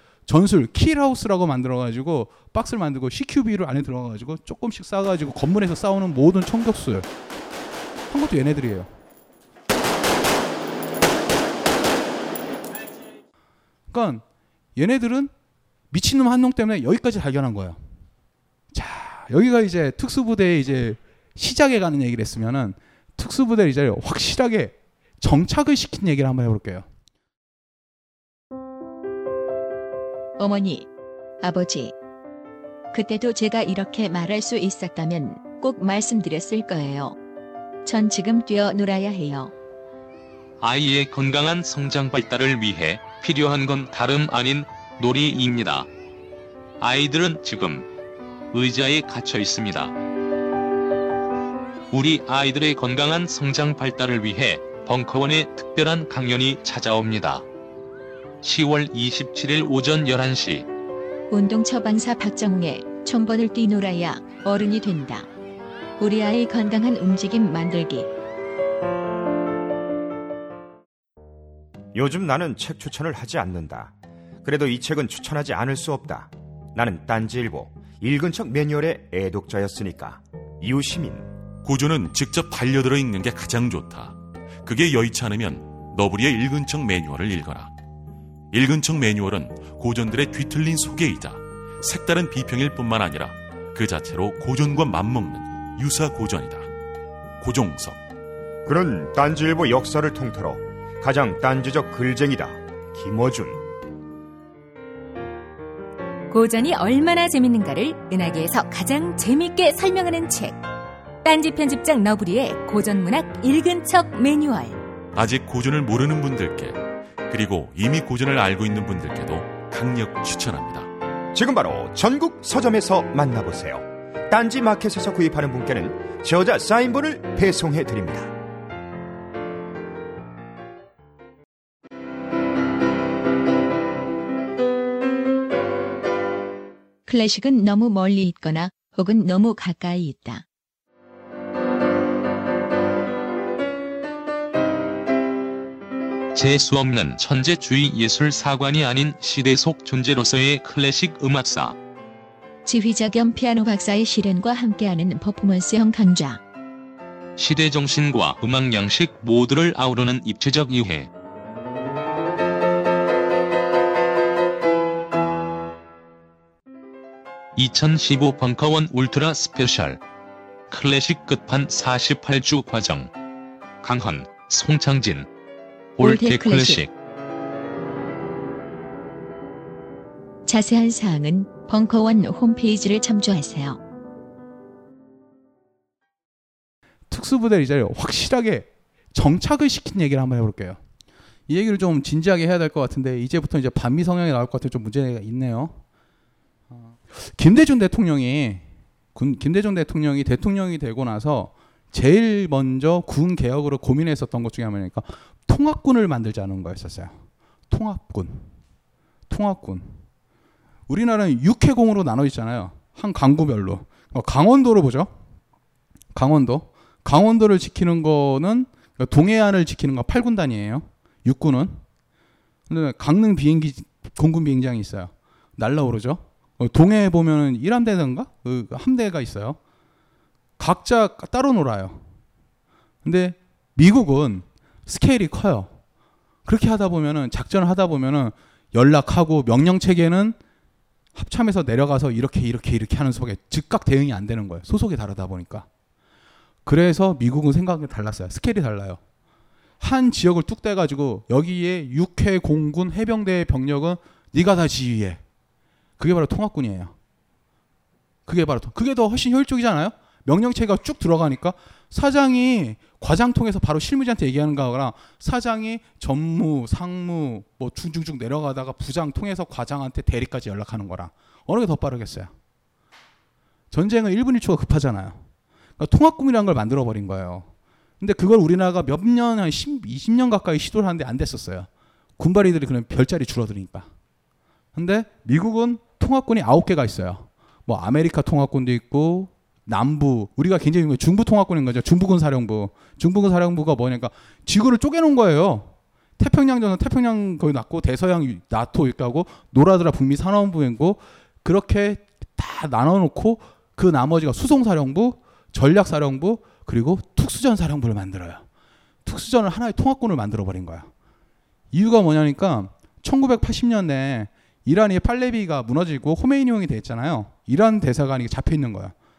전술 킬하우스라고 만들어가지고 박스를 만들고 CQB를 안에 들어가가지고 조금씩 싸가지고 건물에서 싸우는 모든 총격술 한 것도 얘네들이에요. 그러니까 얘네들은 미친놈 한 놈 때문에 여기까지 발견한 거예요. 자, 여기가 이제 특수부대의 이제 시작에 가는 얘기를 했으면은 특수부대 이제 확실하게 정착을 시킨 얘기를 한번 해볼게요. 어머니, 아버지. 그때도 제가 이렇게 말할 수 있었다면 꼭 말씀드렸을 거예요. 전 지금 뛰어 놀아야 해요. 아이의 건강한 성장 발달을 위해 필요한 건 다름 아닌 놀이입니다. 아이들은 지금 의자에 갇혀 있습니다. 우리 아이들의 건강한 성장 발달을 위해 벙커원의 특별한 강연이 찾아옵니다. 10월 27일 오전 11시 운동 처방사 박정웅의 총번을 뛰놀아야 어른이 된다. 우리 아이 건강한 움직임 만들기. 요즘 나는 책 추천을 하지 않는다. 그래도 이 책은 추천하지 않을 수 없다. 나는 딴지일보 읽은 척 매뉴얼의 애독자였으니까. 이웃 시민 고전은 직접 반려들어 읽는 게 가장 좋다. 그게 여의치 않으면 너부리의 읽은 척 매뉴얼을 읽어라. 읽은 척 매뉴얼은 고전들의 뒤틀린 소개이자 색다른 비평일 뿐만 아니라 그 자체로 고전과 맞먹는 유사 고전이다. 고종석 그런 딴지일보 역사를 통틀어 가장 딴지적 글쟁이다. 김어준 고전이 얼마나 재밌는가를 은하계에서 가장 재밌게 설명하는 책. 딴지 편집장 너브리의 고전문학 읽은 척 매뉴얼. 아직 고전을 모르는 분들께 그리고 이미 고전을 알고 있는 분들께도 강력 추천합니다. 지금 바로 전국 서점에서 만나보세요. 딴지 마켓에서 구입하는 분께는 저자 사인본을 배송해 드립니다. 클래식은 너무 멀리 있거나 혹은 너무 가까이 있다. 재수 없는 천재주의 예술 사관이 아닌 시대 속 존재로서의 클래식 음악사. 지휘자 겸 피아노 박사의 실현과 함께하는 퍼포먼스형 강좌. 시대 정신과 음악 양식 모두를 아우르는 입체적 이해. (2015) 벙커원 울트라 스페셜 클래식 끝판 48주 과정 강헌, 송창진 올드 올드 클래식 클래식. 자세한 사항은 벙커원 홈페이지를 참조하세요. 특수부대 이제 확실하게 정착을 시킨 얘기를 한번 해볼게요. 이 얘기를 좀 진지하게 해야 될 것 같은데 이제부터 이제 반미 성향이 나올 것 같아서 좀 문제가 있네요. 어, 김대중 대통령이 군- 김대중 대통령이 대통령이 되고 나서 제일 먼저 군 개혁으로 고민했었던 것 중에 하나니까 통합군을 만들자는 거였었어요. 통합군, 통합군. 우리나라는 육해공으로 나눠 있잖아요. 한 강구별로. 어, 강원도로 보죠. 강원도. 강원도를 지키는 거는 동해안을 지키는 거 8군단이에요. 육군은. 근데 강릉 비행기 공군 비행장이 있어요. 날라오르죠. 어, 동해에 보면은 1함대든가 그 함대가 있어요. 각자 따로 놀아요. 근데 미국은 스케일이 커요. 그렇게 하다 보면은 작전을 하다 보면은 연락하고 명령 체계는 합참에서 내려가서 이렇게 이렇게 이렇게 하는 수밖에 즉각 대응이 안 되는 거예요. 소속이 다르다 보니까. 그래서 미국은 생각이 달랐어요. 스케일이 달라요. 한 지역을 뚝 떼가지고 여기에 육해 공군 해병대 병력은 네가 다 지휘해. 그게 바로 통합군이에요. 그게 바로 통- 그게 더 훨씬 효율적이잖아요. 명령체가 쭉 들어가니까 사장이 과장 통해서 바로 실무자한테 얘기하는 거랑 사장이 전무, 상무 뭐 쭉쭉쭉 내려가다가 부장 통해서 과장한테 대리까지 연락하는 거랑 어느 게 더 빠르겠어요. 전쟁은 1분 1초가 급하잖아요. 그러니까 통합군이라는 걸 만들어 버린 거예요. 근데 그걸 우리나라가 몇 년, 한 10, 20년 가까이 시도를 하는데 안 됐었어요. 군발이들이 그냥 별자리 줄어드니까. 근데 미국은 통합군이 아홉 개가 있어요. 뭐 아메리카 통합군도 있고 남부 우리가 굉장히 중부 통합군인 거죠. 중부군 사령부. 중부군 사령부가 뭐냐니까 지구를 쪼개놓은 거예요. 태평양전은 태평양 거기 났고 대서양 유- 나토 있다고 노라드라 북미 산업부행고 그렇게 다 나눠놓고 그 나머지가 수송사령부, 전략사령부 그리고 특수전 사령부를 만들어요. 특수전을 하나의 통합군을 만들어 버린 거야. 이유가 뭐냐니까 1980년대 이란이 팔레비가 무너지고 호메이니용이 됐잖아요. 이란 대사관이 잡혀 있는 거야.